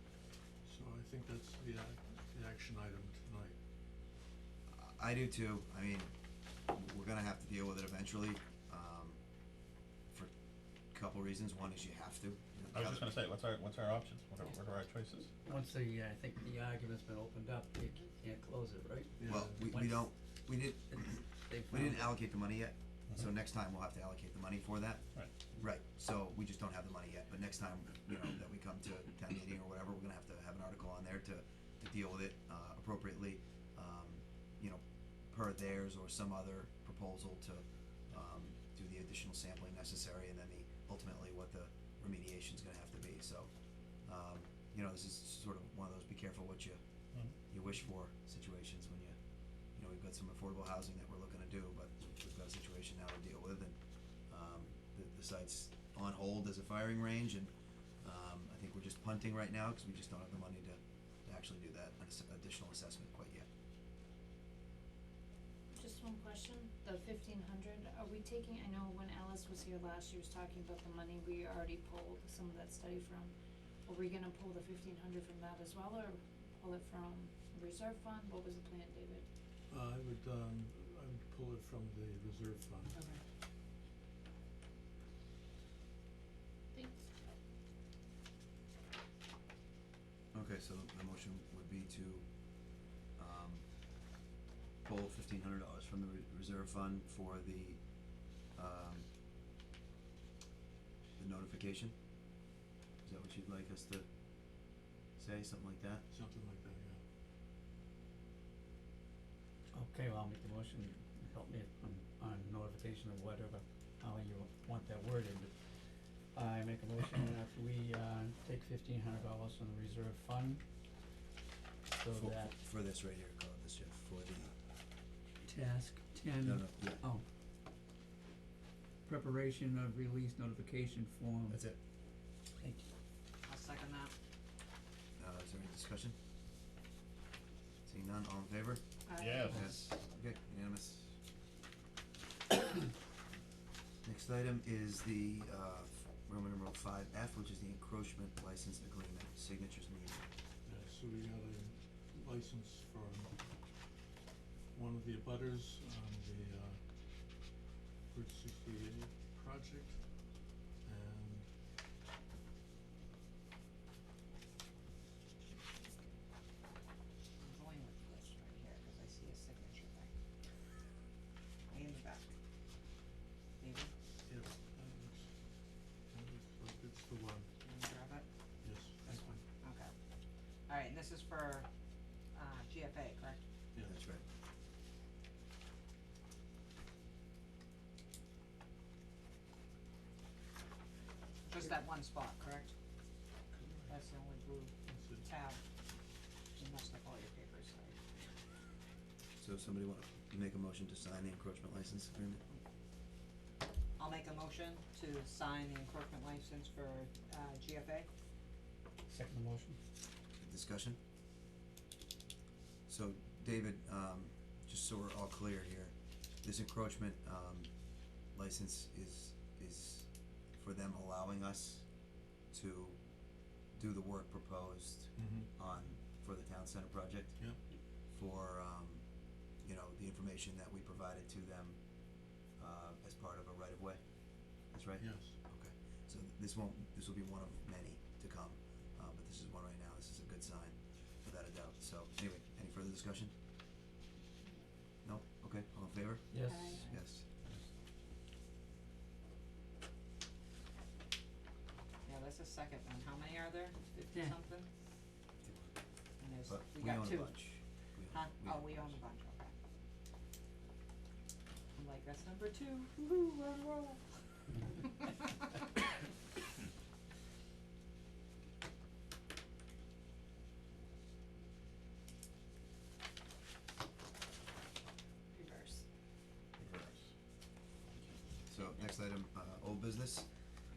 uh, I do too, I mean, w- we're gonna have to deal with it eventually, um, for a couple reasons, one is you have to. you know, the I was other- just gonna say, what's our, what's our options, what are, what are our choices? Once the, uh, I think the argument's been opened up, you c- can't close it, right? Well, we, we Once don't, we did, it's- they we found, didn't allocate the money yet, so next time we'll have to allocate the money for that. Right. Right, so we just don't have the money yet, but next time, you know, that we come to town meeting or whatever, we're gonna have to have an article on there to, to deal with it, uh, appropriately. Um, you know, per theirs or some other proposal to, um, do the additional sampling necessary and then the, ultimately what the remediation's gonna have to be, so. Um, you know, this is sort of one of those be careful what you, Mhm. you wish for situations when you, you know, we've got some affordable housing that we're looking to do, but we've got a situation now to deal with and, um, the, the site's on hold as a firing range and, um, I think we're just punting right now because we just don't have the money to, to actually do that, an ass- additional assessment quite yet. Just one question, the fifteen hundred, are we taking, I know when Alice was here last, she was talking about the money we already pulled some of that study from. Are we gonna pull the fifteen hundred from that as well, or pull it from reserve fund, what was the plan, David? Uh, I would, um, I would pull it from the reserve fund. Okay. Thanks. Okay, so the motion would be to, um, pull fifteen hundred dollars from the re- reserve fund for the, um, the notification? Is that what you'd like us to say, something like that? Something like that, yeah. okay, well, I'll make the motion, help me on, on notification or whatever, how you want that worded, but I make a motion that we, uh, take fifteen hundred dollars from the reserve fund, so For- that For this right here, call it this, Jeff, for the, task ten no, no, yeah, Oh. Preparation of release notification form. that's it. Thank you. I'll second that. Uh, is there any discussion? Seeing none, all in favor? Aye. Yes. Yes, okay, unanimous. Next item is the uh Roman numeral five F, which is the encroachment license agreement, signatures needed. Yeah, so we got a license for one of the abutters on the, uh, Route sixty-eight project, and I'm going with this right here, cause I see a signature thing. Way in the back. David, yeah, that looks, that looks like it's the one, can you grab it? yes. This one, okay. Alright, and this is for, uh, GFA, correct? Yeah. That's right. Just that one spot, correct? Correct. That's the only blue That's it. tab. You must have all your papers, sorry. So if somebody wanna make a motion to sign the encroachment license agreement? I'll make a motion to sign the encroachment license for, uh, GFA. Second motion. Discussion? So David, um just so we're all clear here, this encroachment um license is is for them allowing us to do the work proposed Mhm. on for the town center project. Yeah. For um, you know, the information that we provided to them uh as part of a right of way. That's right? Yes, Okay. So th- this won't this will be one of many to come. Uh but this is one right now. This is a good sign, without a doubt. So anyway, any further discussion? No? Okay, all in favor? Yes. Aye. Yes. Yeah, that's the second one. How many are there? Fifty Yeah. something? And there's, But we we own got a two. bunch. We Huh? own- Oh, we own a bunch, okay. I'm like, that's number two, woo-hoo, we're on a roll. Reverse. Reverse. So next item, uh old business.